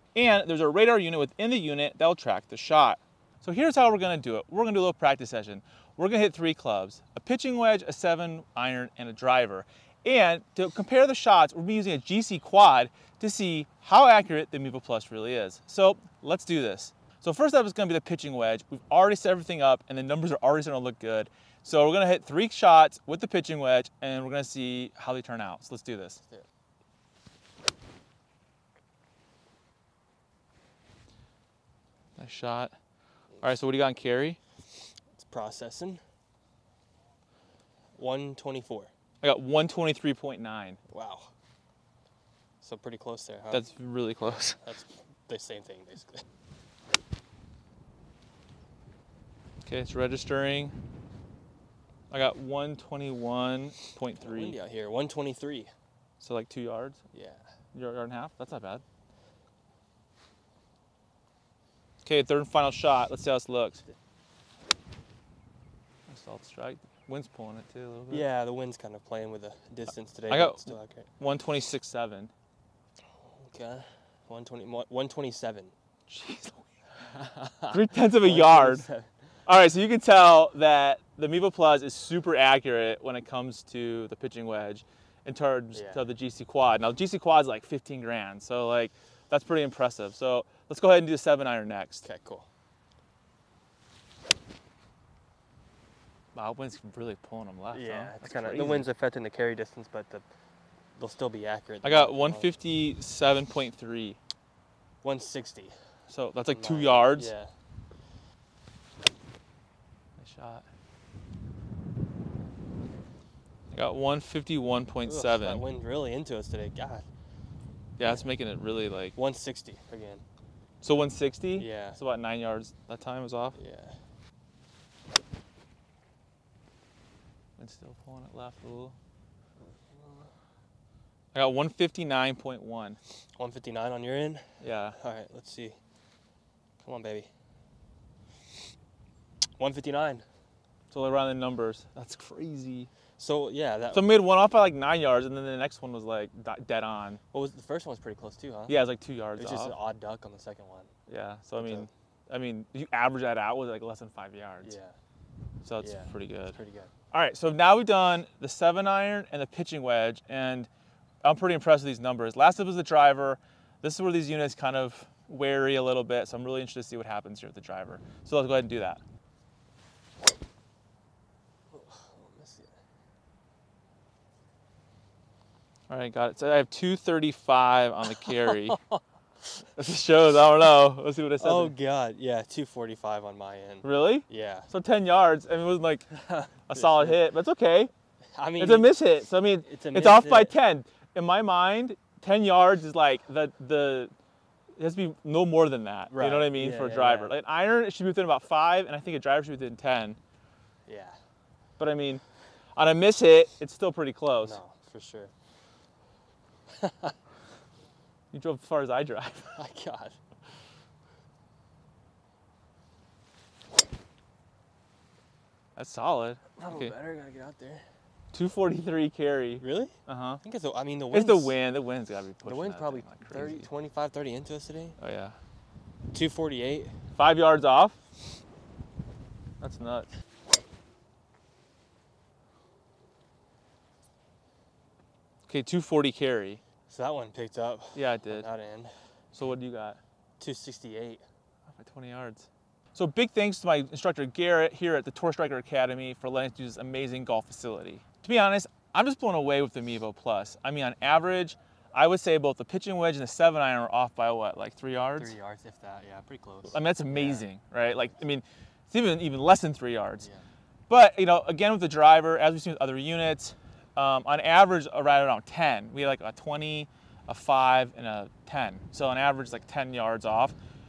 And there's a radar unit within the unit that'll track the shot. So here's how we're gonna do it. We're gonna do a little practice session. We're gonna hit three clubs, a pitching wedge, a seven iron, and a driver. And to compare the shots, we're be using a GC quad to see how accurate the Mevo Plus really is. So let's do this. So first up is gonna be the pitching wedge. We've already set everything up and the numbers are already starting to look good. So we're gonna hit three shots with the pitching wedge and we're gonna see how they turn out. So let's do this. Nice shot. All right, so what do you got on carry? It's processing. 124. I got 123.9. Wow. So pretty close there, huh? That's really close. That's the same thing, basically. Okay, it's registering. I got Windy 121.3. out here. 123. So like two yards, Yeah. yard yard and a half. That's not bad. Okay, third and final shot. Let's see how this looks. Nice solid strike. Wind's pulling it too a little bit. Yeah, the wind's kind of playing with the distance today. I got- it's still accurate. 126.7. Okay. 120, 127. Jeez. Three tenths of a yard. All right, so you can tell that the Mevo Plus is super accurate when it comes to the pitching wedge in terms Yeah. of the GC Quad. Now, the GC Quad is like 15 grand, so like that's pretty impressive. So let's go ahead and do the seven iron next. Okay, cool. Wow, wind's really pulling them left. Yeah, huh? it's kind of the wind's affecting the carry distance, but the, they'll still be accurate. I got They'll- 157.3, 160. so that's like two Mine. yards. Yeah. Nice shot. I got Ugh, 151.7. that wind really into us today. God. Yeah, that's making it really like. 160 again. So 160. Yeah. It's about nine yards. That time was off. Yeah. And still pulling it left a little. I got 159.1. 159 on your end. Yeah. All right, let's see. Come on, baby. 159. So around the numbers. That's crazy. So yeah, that So made one off by like nine yards, and then the next one was like dead on. what was the first one was pretty close too, huh? Yeah, it was like two yards It was just an odd duck on the second one. Yeah. So I mean, I mean, you average that out with like less than five yards. Yeah, So that's Yeah. pretty good. pretty good. All right, so now we've done the seven iron and the pitching wedge, and I'm pretty impressed with these numbers. Last up was the driver. This is where these units kind of vary a little bit, so I'm really interested to see what happens here with the driver. So let's go ahead and do that. Oh, miss it. All right, got it. So I have 235 on the carry. Oh. this shows, I don't know. Let's see what it says. Oh god, yeah, 245 on my end. Really? Yeah. So 10 yards. I mean, it wasn't like a solid hit, but it's okay. I mean, It's a miss hit. So I mean, It's it's off by 10. In my mind, 10 yards is like the the it has to be no more than that. You know what I mean Yeah, for a yeah, driver. yeah. Like an iron, it should be within about five, and I think a driver should be within 10. Yeah. But I mean, on a miss hit, it's still pretty close. No, for sure. you drove as far as I drive. My God. That's solid. A little okay. better. Gotta get out there. 243 carry. Really? Uh huh. I think it's the. I mean, the wind. It's the wind. The wind's gotta be pushing. The wind's probably like 30, 25, 30 into us today. Oh yeah. 248. Five yards off. That's nuts. Okay, 240 carry. So that one picked up. Yeah, it did. That end. So what do you got? 268. By 20 yards. So big thanks to my instructor Garrett here at the Tour Striker Academy for letting us use this amazing golf facility. To be honest, I'm just blown away with the Mevo Plus. I mean, on average, I would say both the pitching wedge and the seven iron are off by what, like three yards? Three yards, if that. Yeah, pretty close. I mean, that's amazing, right? Like, I mean, it's even even less than three yards. Yeah. But you know, again with the driver, as we've seen with other units, um, on average right around 10. We had like a 20, a five, and a 10. So on average, like 10 yards off.